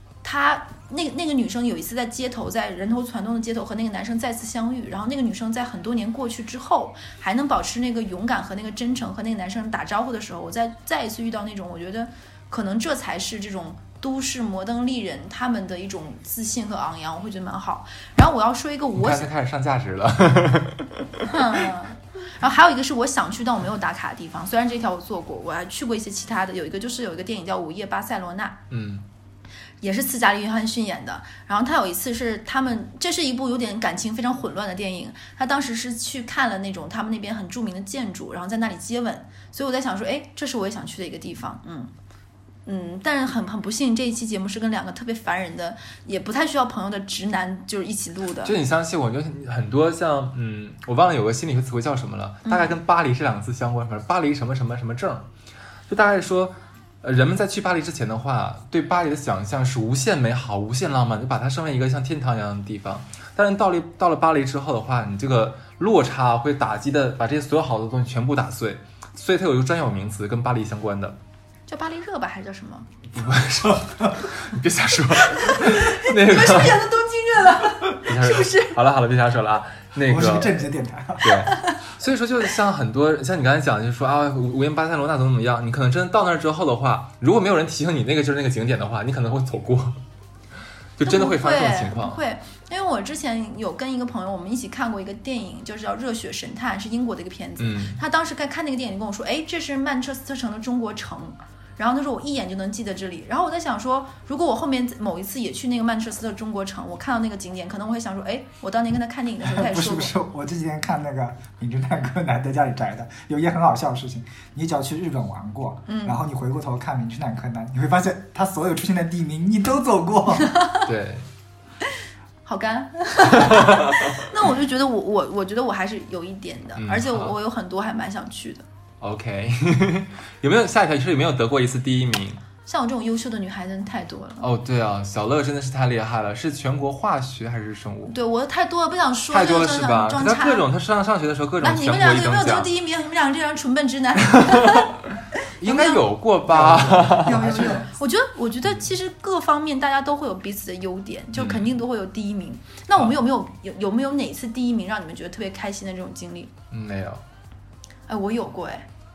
她那那个女生有一次在街头，在人头攒动的街头和那个男生再次相遇，然后那个女生在很多年过去之后，还能保持那个勇敢和那个真诚，和那个男生打招呼的时候，我再再一次遇到那种，我觉得可能这才是这种。都市摩登丽人他们的一种自信和昂扬，我会觉得蛮好。然后我要说一个你我看，他开始上价值了。嗯 然后还有一个是我想去但我没有打卡的地方，虽然这条我做过，我还去过一些其他的。有一个就是有一个电影叫《午夜巴塞罗那》，嗯也是斯嘉丽·约翰逊演的。然后他有一次是他们，这是一部有点感情非常混乱的电影。他当时是去看了那种他们那边很著名的建筑，然后在那里接吻。所以我在想说，哎，这是我也想去的一个地方，嗯。嗯，但是很很不幸，这一期节目是跟两个特别烦人的，也不太需要朋友的直男就是一起录的，就你相信我，就是很多像嗯，我忘了有个心理学词汇叫什么了，嗯大概跟巴黎这两个字相关，反正巴黎什么什么什么症，就大概说，呃，人们在去巴黎之前的话，对巴黎的想象是无限美好、无限浪漫，就把它升为一个像天堂一样的地方。但是到了到了巴黎之后的话，你这个落差会打击的，把这些所有好的东西全部打碎，所以它有一个专有名词跟巴黎相关的，叫巴黎热吧，还是叫什么？不会说，你别瞎说， 那个 你们是不是演的东京热了？别瞎说，好了好了，别瞎说了啊，那 个我们是个正直的电台。啊 对，所以说就像很多像你刚才讲，就是说啊，无无烟巴塞罗那怎么怎么样，你可能真的到那儿之后的话，如果没有人提醒你那个就是那个景点的话，你可能会走过，就真的会发生这种情不况。会，因为我之前有跟一个朋友，我们一起看过一个电影，就是叫《热血神探》，是英国的一个片子。嗯，他当时在看那个电影，跟我说：“哎，这是曼彻斯特城的中国城。”然后他说我一眼就能记得这里。然后我在想说，如果我后面某一次也去那个曼彻斯特中国城，我看到那个景点，可能我会想说：“哎，我当年跟他看电影的时候，他也 不是说不过。是，我这几天看那个《名侦探柯南》在家里宅的，有一件很好笑的事情，你只要去日本玩过，嗯然后你回过头看《名侦探柯南》，你会发现他所有出现的地名你都 走过。对， 好干。 那我就觉得我我我觉得我还是有一点的，嗯而且好我我有很多还蛮想去的。 OK，有没有下一条就是有没有得过一次第一名？像我这种优秀的女孩子真的太多了。哦，对啊，小乐真的是太厉害了，是全国化学还是生物？对我太多了，不想说，太多了就是想吧？装他叉各种他上上学的时候各那种你全们国两一个有没有等得奖，第一名？你们两个这样纯笨 直男。应该有过吧？有有有，我觉得，我觉得其实各方面大家都会有彼此的优点，就嗯肯定都会有第一名。那我们有没有有有没有哪次第一名让你们觉得特别开心的这种经历？嗯没有，哎，我有过哎，